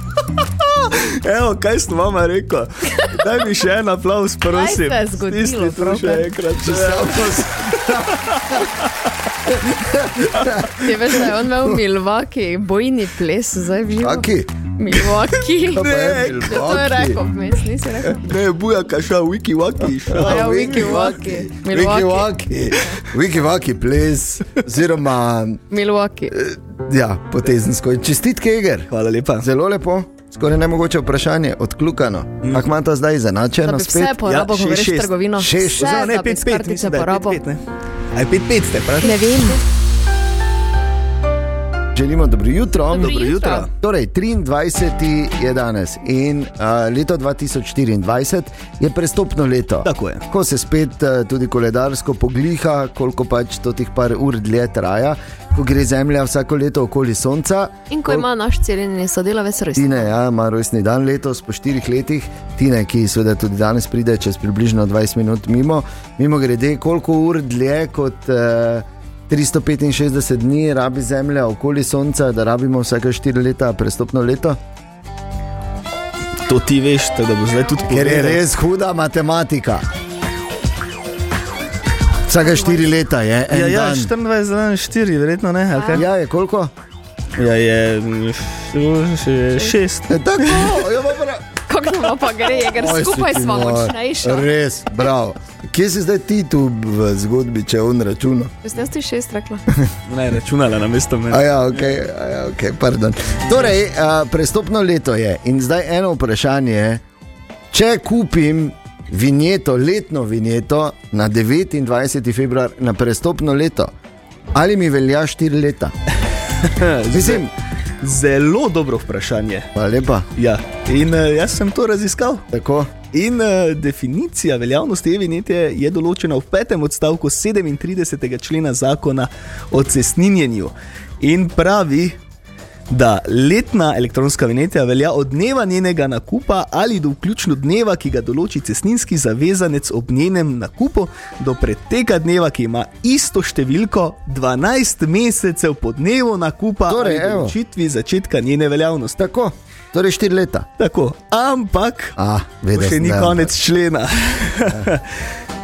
Evo, kaj sem vama rekel? Daj mi še en aplaus, prosim. Kaj se je zgodilo, Stisni tu pravkar? še enkrat. Če se Ti veš, da je on imel Milwaukee, bojni ples, zdaj v živo. Kaki? Milwaukee. Kaj pa je Ja, To je Milwaukee? rekel, vmes nisi rekel. Ne, buja kaša, ujki vakiša. A ja, Wiki Waki. Milwaukee. Wiki-waki, wiki-waki ples, oziroma Milwaukee. ja, potezensko. In Čestitke, Eger. Hvala lepa. Zelo lepo. Skoraj nemogoče vprašanje, odkljukano. Mm. Ampak imata zdaj Da zanačeno bi vse porabo, ko greš v trgovino. Šest, Vse, Oziroma ne, da bi pet, s pet, kartice mislim, da je pet, porabo. pet, ne? Aj, pet, pet ste, prav? Ne vem. Želimo dobro jutro. Dobro Dobro jutro. jutro. Torej, 23. je danes in uh, leto 2024 je prestopno leto. Tako je. Ko se spet uh, tudi koledarsko pogliha, koliko pač to tih par ur dlje traja, ko gre Zemlja vsako leto okoli Sonca. In ko ima naš celjeni sodelavec rojsten. Tine, ja, ima rojstni dan letos po štirih letih, Tine, ki seveda tudi danes pride čez približno 20 minut mimo, mimo grede, koliko ur dlje kot eh, 365 dni rabi Zemlja okoli Sonca, da rabimo vsake 4 leta prestopno leto. To ti veš, tako da bo zdaj tudi Ker je povedal. res huda matematika. Vsake 4 leta je en Ja, ja, dan. 24, dan, 4, verjetno ne. ali kaj? Ja, je koliko? Ja, je mm, še 6. Tako, ja, jo bo Kako nam pa gre, ker Oj, skupaj si ti smo moj. močnejši. Res, bravo. Kje si zdaj ti tu v zgodbi, če on računa? Zdaj ste šest rekla. Ne, računala na mesto mene. A ja, ok, a ja, okay pardon. Torej, a, prestopno leto je in zdaj eno vprašanje je, če kupim vinjeto, letno vinjeto na 29. februar na prestopno leto, ali mi velja 4 leta? Mislim, Zelo dobro vprašanje. Hvala lepa. Ja. In eh, jaz sem to raziskal. Tako. In eh, definicija veljavnosti e-vinjete je določena v petem odstavku 37. člena zakona o cestninjenju in pravi, da letna elektronska vinjeta velja od dneva njenega nakupa ali do vključno dneva, ki ga določi cestninski zavezanec ob njenem nakupu, do preteka dneva, ki ima isto številko 12 mesecev po dnevu nakupa Torej, ali evo. določitvi začetka njene veljavnosti. Tako. Torej, 4 leta. Tako, ampak A, To vedel še sem, ni da- konec člena.